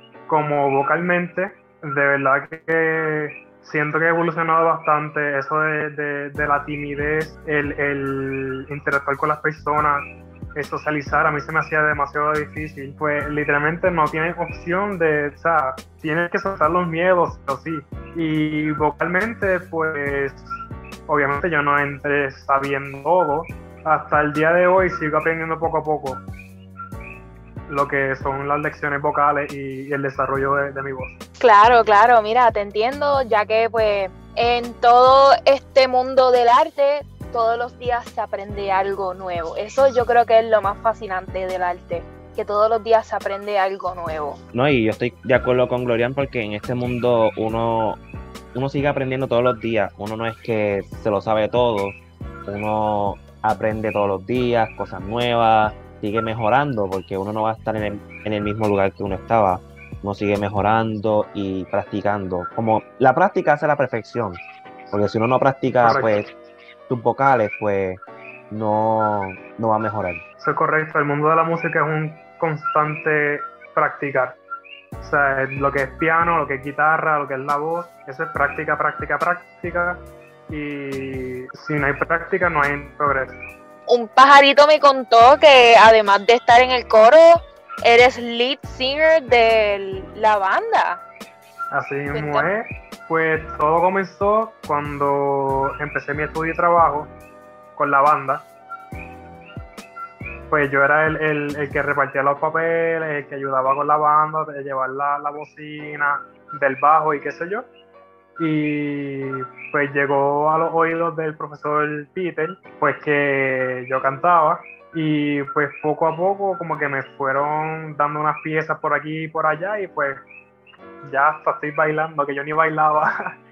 como vocalmente. De verdad que siento que he evolucionado bastante eso de, de, la timidez, el, el, interactuar con las personas, socializar, a mí se me hacía demasiado difícil. Pues literalmente no tienes opción de, o sea, tienes que soltar los miedos, o sí. Y vocalmente, pues, obviamente yo no entré sabiendo todo. Hasta el día de hoy sigo aprendiendo poco a poco lo que son las lecciones vocales y, el desarrollo de, mi voz. Claro, claro, mira, te entiendo, ya que pues en todo este mundo del arte todos los días se aprende algo nuevo. Eso yo creo que es lo más fascinante del arte, que todos los días se aprende algo nuevo. No, y yo estoy de acuerdo con Glorian porque en este mundo uno, uno sigue aprendiendo todos los días. Uno no es que se lo sabe todo, uno aprende todos los días cosas nuevas, sigue mejorando porque uno no va a estar en el, mismo lugar que uno estaba. Uno sigue mejorando y practicando. Como la práctica hace la perfección. Porque si uno no practica, pues tus vocales, pues no, no va a mejorar. Eso es correcto. El mundo de la música es un constante practicar. O sea, lo que es piano, lo que es guitarra, lo que es la voz, eso es práctica, práctica, práctica. Y si no hay práctica, no hay progreso un pajarito me contó que además de estar en el coro, eres lead singer de la banda. Así mismo es. Pues todo comenzó cuando empecé mi estudio y trabajo con la banda. Pues yo era el, que repartía los papeles, el que ayudaba con la banda, de llevar la, la bocina, del bajo y qué sé yo y pues llegó a los oídos del profesor Peter, pues que yo cantaba. Y pues poco a poco como que me fueron dando unas piezas por aquí y por allá y pues ya estoy bailando, que yo ni bailaba,